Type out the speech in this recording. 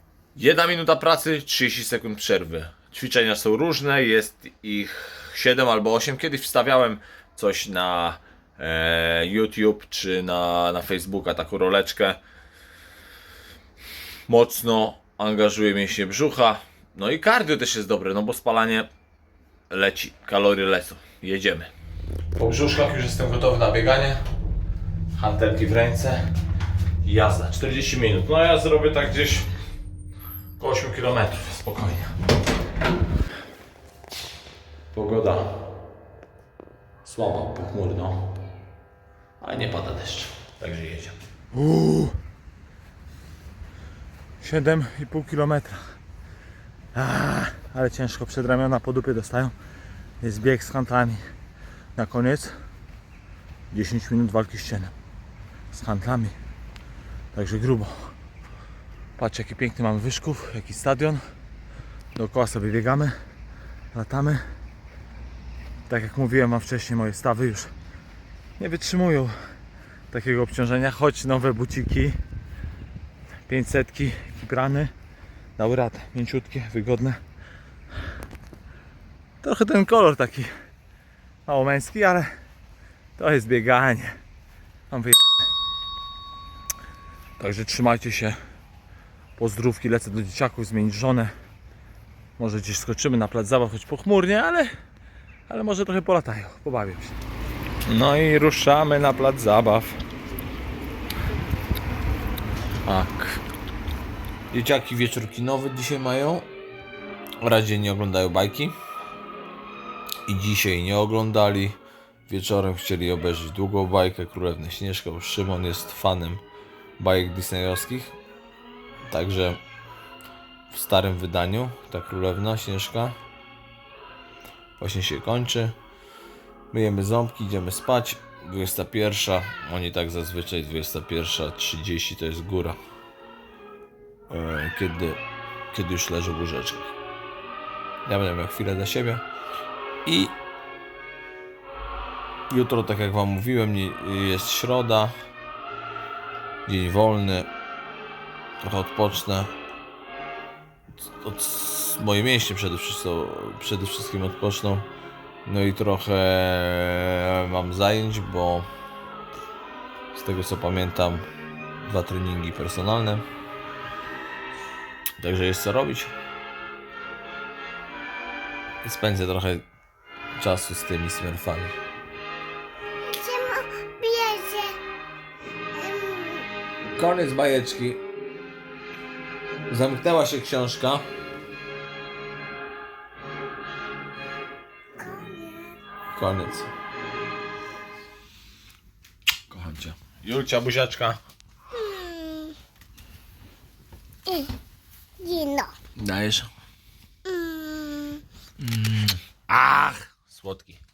Jedna minuta pracy, 30 sekund przerwy. Ćwiczenia są różne, jest ich 7 albo 8. Kiedyś wstawiałem coś na YouTube czy na, na Facebooka, taką roleczkę. Mocno angażuje mięśnie brzucha. No i cardio też jest dobre, no bo spalanie leci, kalorie lecą. Jedziemy. Po brzuszkach już jestem gotowy na bieganie. Hantelki w ręce. Jazda, 40 minut. No ja zrobię tak gdzieś Około 8 km, spokojnie. Pogoda słaba, pochmurno, ale nie pada deszcz, także jedziemy. 7,5 km. Ale ciężko przedramiona po dupie dostają. Jest bieg z handlami. Na koniec 10 minut walki z. Z handlami. Także grubo. Patrz jaki piękny mamy wyszków, jaki stadion. Dookoła sobie biegamy, latamy. Tak jak mówiłem wam wcześniej, moje stawy już nie wytrzymują takiego obciążenia, choć nowe buciki 500 kiprany dały radę, mięciutkie, wygodne. Trochę ten kolor taki mało męski, ale to jest bieganie. Mam wyje... Także trzymajcie się. Pozdrówki, lecę do dzieciaków zmienić żonę. Może gdzieś skoczymy na plac zabaw, choć pochmurnie, ale, ale może trochę polatają, pobawię się. No i ruszamy na plac zabaw. Tak. Dzieciaki wieczór kinowy dzisiaj mają. Radzie nie oglądają bajki. I dzisiaj nie oglądali. Wieczorem chcieli obejrzeć długą bajkę Królewny Śnieżka, bo Szymon jest fanem bajek disneyowskich. Także w starym wydaniu ta Królewna Śnieżka właśnie się kończy. Myjemy ząbki, idziemy spać. 21. Oni tak zazwyczaj 21.30 to jest góra. E, Kiedy, kiedy już leżą w łóżeczkach. Ja będę miał chwilę dla siebie. I jutro, tak jak Wam mówiłem, jest środa. Dzień wolny. Trochę odpocznę. Od, moje mięśnie przede wszystkim, przede wszystkim odpoczną. No i trochę mam zajęć, bo z tego co pamiętam, dwa treningi personalne. Także jest co robić. I spędzę trochę czasu z tymi smurfami. Czemu bierze Koniec bajeczki. Zamknęła się książka. Koniec. Kocham cię. Julcia, buziaczka. Dino. Dajesz? Mm. Ach, słodki.